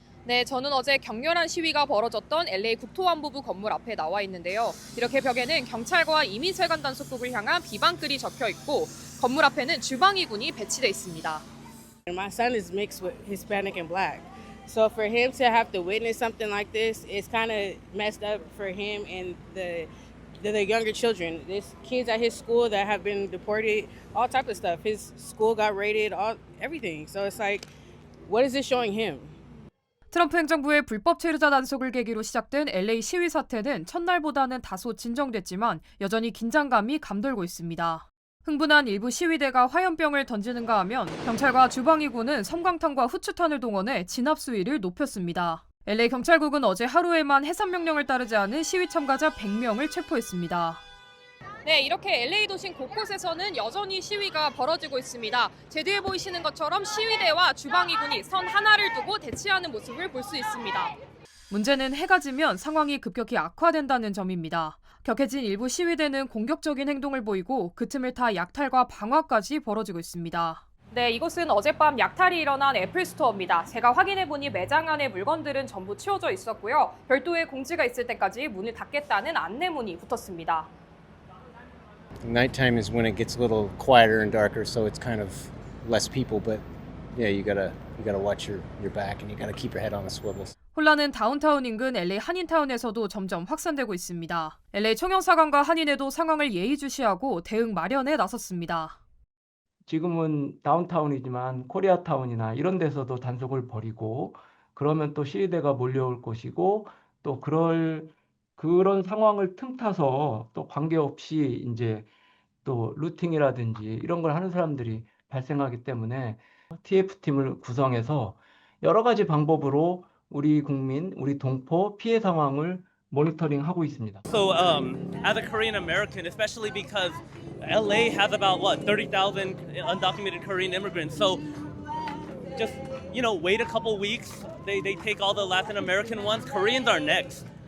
네, 저는 어제 격렬한 시위가 벌어졌던 LA 국토안보부 건물 앞에 나와 있는데요. 이렇게 벽에는 경찰과 이민세관 단속국을 향한 비방글이 적혀 있고 건물 앞에는 주방위군이 배치돼 있습니다. My son is mixed with Hispanic and black. So for him to have to witness something like this, it's kind of messed up for him and the, the the younger children. There's kids at his school that have been deported, all type of stuff. His school got raided, all everything. So it's like, what is this showing him? 트럼프 행정부의 불법 체류자 단속을 계기로 시작된 LA 시위 사태는 첫날보다는 다소 진정됐지만 여전히 긴장감이 감돌고 있습니다. 흥분한 일부 시위대가 화염병을 던지는가 하면 경찰과 주방위군은 섬광탄과 후추탄을 동원해 진압 수위를 높였습니다. LA 경찰국은 어제 하루에만 해산 명령을 따르지 않은 시위 참가자 100명을 체포했습니다. 네, 이렇게 LA 도심 곳곳에서는 여전히 시위가 벌어지고 있습니다. 제 뒤에 보이시는 것처럼 시위대와 주방위군이 선 하나를 두고 대치하는 모습을 볼 수 있습니다. 문제는 해가 지면 상황이 급격히 악화된다는 점입니다. 격해진 일부 시위대는 공격적인 행동을 보이고 그 틈을 타 약탈과 방화까지 벌어지고 있습니다. 네, 이곳은 어젯밤 약탈이 일어난 애플 스토어입니다. 제가 확인해 보니 매장 안의 물건들은 전부 치워져 있었고요. 별도의 공지가 있을 때까지 문을 닫겠다는 안내문이 붙었습니다. Nighttime is when it gets a little quieter and darker, so it's kind of less people. But yeah, you gotta you gotta watch your your back and you gotta keep your head on a swivel. 혼란은 다운타운 인근 LA 한인타운에서도 점점 확산되고 있습니다. LA 총영사관과 한인회도 상황을 예의주시하고 대응 마련에 나섰습니다. 지금은 다운타운이지만 코리아타운이나 이런 데서도 단속을 벌이고 그러면 또 시위대가 몰려올 것이고 또 그럴 그런 상황을 틈타서 또 관계없이 이제 또 루팅이라든지 이런 걸 하는 사람들이 발생하기 때문에 TF팀을 구성해서 여러 가지 방법으로 우리 국민, 우리 동포 피해 상황을 모니터링하고 있습니다. So, um, as a Korean American, especially because LA has about what 30,000 undocumented Korean immigrants, so just you know, wait a couple weeks. They they take all the Latin American ones. Koreans are next.